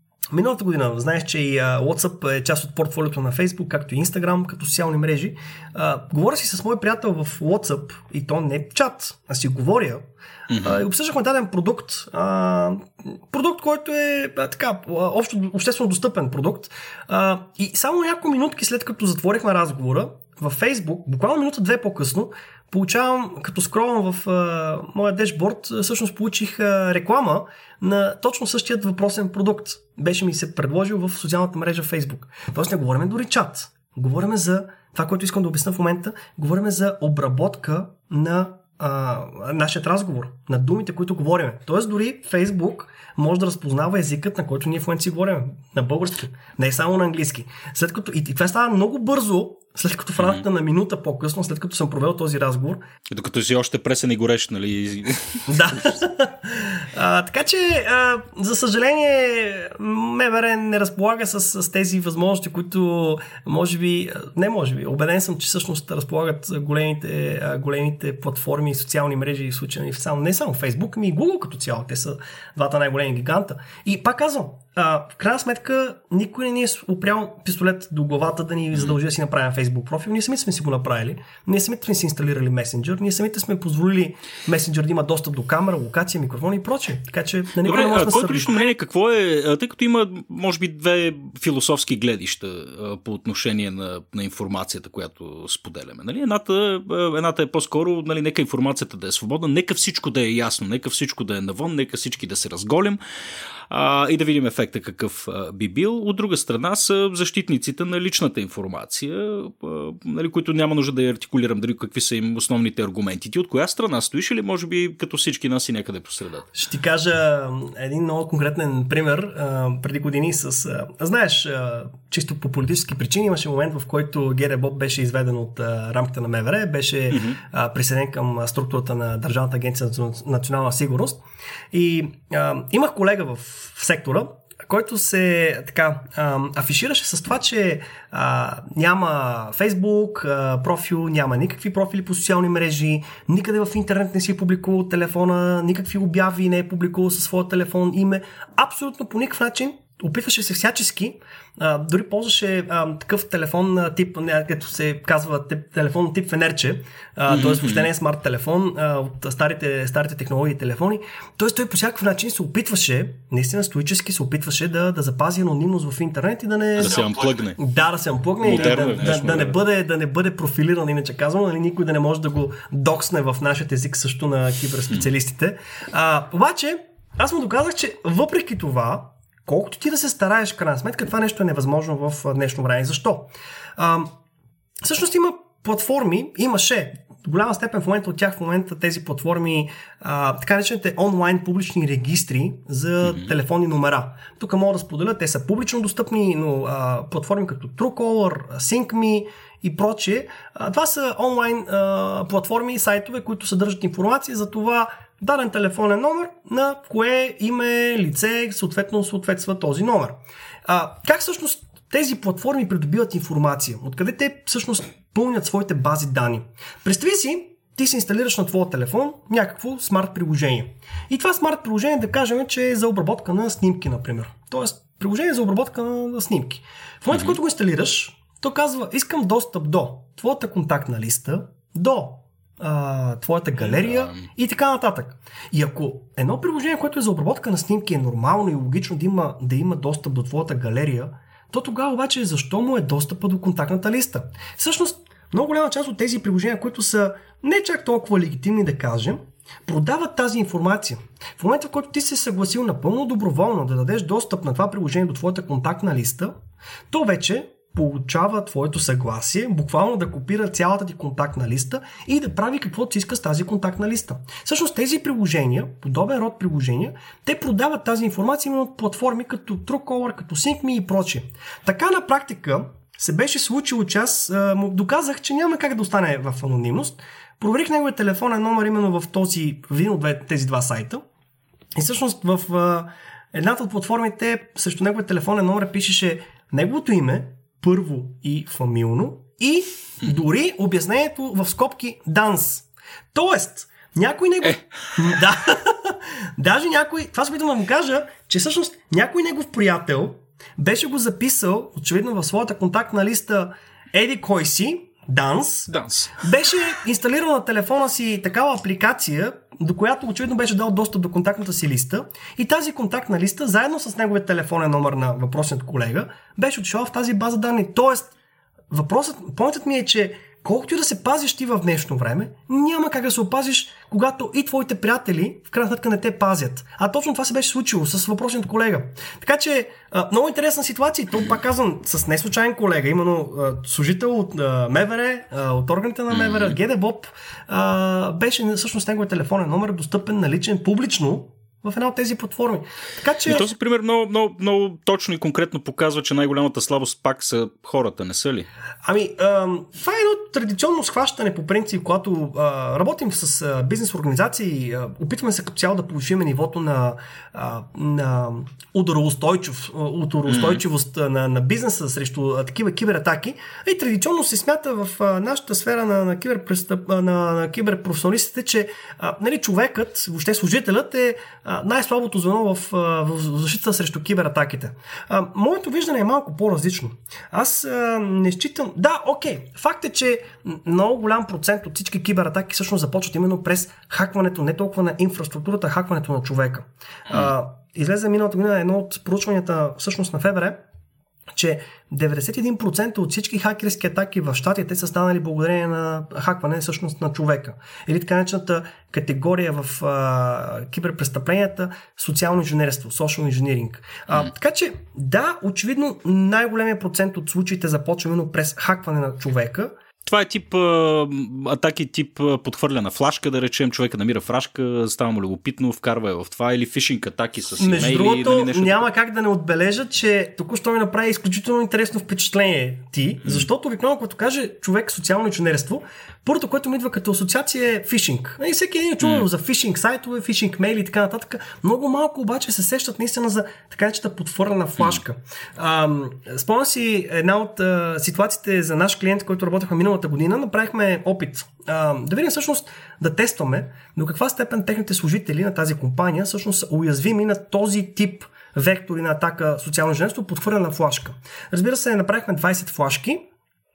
Миналата година, знаеш, че и WhatsApp е част от портфолиото на Facebook, както и Instagram, като социални мрежи. Uh, говоря си с мой приятел в WhatsApp и то не е чат, а си говоря. Mm-hmm. И обсъждахме даден продукт. Uh, продукт, който е uh, така, общо, обществено достъпен продукт. Uh, и само няколко минутки след като затворихме разговора, във Facebook, буквално минута-две по-късно, получавам, като скролвам в а, моя дешборд, всъщност получих а, реклама на точно същият въпросен продукт. Беше ми се предложил в социалната мрежа Facebook. Тоест не говорим дори чат. Говорим за това, което искам да обясня в момента. Говорим за обработка на а, нашият разговор, на думите, които говорим. Тоест дори Facebook може да разпознава езикът, на който ние в момента си говорим, на български, не само на английски. След като, и това става много бързо, след като в рамките mm-hmm. на минута по-късно, след като съм провел този разговор. Докато си още пресен и горещ, нали? да. а, така че, а, за съжаление, МВР не разполага с, с тези възможности, които може би, не може би, убеден съм, че всъщност разполагат големите, големите платформи и социални мрежи, в случая не само Facebook, ами и Google като цяло. Те са двата най-големи гиганта. И пак казвам, а, в крайна сметка, никой не ни е опрял пистолет до главата да ни задължи да си направим Facebook профил. Ние самите сме си го направили. Ние самите сме си инсталирали месенджер. Ние самите сме позволили месенджер да има достъп до камера, локация, микрофон и прочее. Така че на никой Добре, не може да се лично мнение какво е, тъй като има, може би, две философски гледища по отношение на, на информацията, която споделяме. Нали? Едната, едната е по-скоро, нали, нека информацията да е свободна, нека всичко да е ясно, нека всичко да е навън, нека всички да се разголим а, и да видим ефекта какъв а, би бил. От друга страна са защитниците на личната информация, а, нали, които няма нужда да я артикулирам дали какви са им основните аргументи. Ти от коя страна стоиш или може би като всички нас и някъде по средата? Ще ти кажа един много конкретен пример. А, преди години с... А, знаеш, а, чисто по политически причини имаше момент, в който Боб беше изведен от а, рамките на МВР, беше mm-hmm. а, присъединен към структурата на Държавната агенция за национална сигурност. И а, имах колега в в сектора, който се така афишираше с това, че а, няма Фейсбук а, профил, няма никакви профили по социални мрежи, никъде в интернет не си е публикувал телефона, никакви обяви не е публикувал със своя телефон, име. Абсолютно по никакъв начин опитваше се всячески, а, дори ползваше а, такъв телефон тип, като се казва тип, телефон тип фенерче, т.е. въобще не е смарт телефон а, от старите, старите технологии и телефони. Т.е. той по всякакъв начин се опитваше, наистина стоически се опитваше да, да запази анонимност в интернет и да не... Да се амплъгне. Да, да се амплъгне и да, да, да, да, не бъде, да не бъде профилиран, иначе казвам, нали, никой да не може да го доксне в нашия език също на киберспециалистите. А, обаче, аз му доказах, че въпреки това, колкото ти да се стараеш, крайна сметка, това нещо е невъзможно в днешно време. Защо? А, всъщност има платформи, имаше до голяма степен в момента от тях в момента тези платформи, а, така наречените онлайн публични регистри за mm-hmm. телефонни номера. Тук мога да споделя, те са публично достъпни, но а, платформи като Truecaller, SyncMe и прочее. А, това са онлайн а, платформи и сайтове, които съдържат информация за това даден телефонен номер, на кое име, лице съответно съответства този номер. А, как всъщност тези платформи придобиват информация? Откъде те всъщност пълнят своите бази данни? Представи си, ти си инсталираш на твоя телефон някакво смарт приложение. И това смарт приложение да кажем, че е за обработка на снимки, например. Тоест, приложение за обработка на снимки. В момента, в който го инсталираш, то казва, искам достъп до твоята контактна листа, до а, твоята галерия да. и така нататък. И ако едно приложение, което е за обработка на снимки е нормално и логично да има, да има достъп до твоята галерия, то тогава обаче защо му е достъпа до контактната листа? Всъщност, много голяма част от тези приложения, които са не чак толкова легитимни да кажем, продават тази информация. В момента, в който ти се съгласил напълно доброволно да дадеш достъп на това приложение до твоята контактна листа, то вече получава твоето съгласие, буквално да копира цялата ти контактна листа и да прави каквото си иска с тази контактна листа. Всъщност тези приложения, подобен род приложения, те продават тази информация именно от платформи като Truecaller, като SyncMe и прочие. Така на практика се беше случило, че аз му доказах, че няма как да остане в анонимност. Проверих неговия телефонен номер именно в този, в от тези два сайта. И всъщност в едната от платформите срещу неговия телефонен номер пишеше неговото име, първо и фамилно, и дори обяснението в скобки данс. Тоест, някой него... Е. Да. Даже някой... Това се да му кажа, че всъщност някой негов приятел беше го записал, очевидно в своята контактна листа Еди кой си, Данс. Данс. Беше инсталирал на телефона си такава апликация, до която очевидно беше дал достъп до контактната си листа и тази контактна листа, заедно с неговия телефонен номер на въпросният колега, беше отишла в тази база данни. Тоест, въпросът, поинтът ми е, че колкото и да се пазиш ти в днешно време, няма как да се опазиш, когато и твоите приятели в крайна сметка не те пазят. А точно това се беше случило с въпросният колега. Така че, много интересна ситуация. То, пак казвам, с не случайен колега, именно служител от МВР, от органите на МВР, mm-hmm. ГДБОП, беше всъщност неговия телефонен номер достъпен, наличен публично в една от тези платформи. Така, че... И този пример много, много, много точно и конкретно показва, че най-голямата слабост пак са хората, не са ли? Ами, това е едно традиционно схващане по принцип, когато а, работим с а, бизнес организации, а, опитваме се като цяло да повишим нивото на, а, на удароустойчив, удароустойчивост mm. на, на бизнеса срещу а, такива кибератаки. И традиционно се смята в а, нашата сфера на, на, киберпрестъп, на, на киберпрофесионалистите, че а, нали, човекът, въобще служителят е най-слабото звено в, в защита срещу кибератаките. А, моето виждане е малко по-различно. Аз а, не считам... Да, окей. Факт е, че много голям процент от всички кибератаки всъщност започват именно през хакването не толкова на инфраструктурата, а хакването на човека. А, излезе миналата година едно от проучванията всъщност на ФБР, че 91% от всички хакерски атаки в щатите са станали благодарение на хакване всъщност на човека. Или така наречената категория в а, киберпрестъпленията социално инженерство, social engineering. А, така че, да, очевидно най-големия процент от случаите започва именно през хакване на човека, това е тип а, атаки, тип а, подхвърляна флашка, да речем, човека намира флашка, става му любопитно, вкарва я в това или фишинг атаки с имейли. Между другото, нали, нещо няма така. как да не отбележа, че току-що ми направи изключително интересно впечатление ти, защото обикновено, когато каже човек социално инженерство, първото, което ми идва като асоциация е фишинг. И всеки един е чувал mm. за фишинг сайтове, фишинг мейли и така нататък. Много малко обаче се сещат наистина за така наречената подхвърлена флашка. Mm. спомня си една от а, ситуациите за наш клиент, който работехме миналата година, направихме опит а, да видим всъщност да тестваме до каква степен техните служители на тази компания всъщност са уязвими на този тип вектори на атака социално женство, подхвърлена флашка. Разбира се, направихме 20 флашки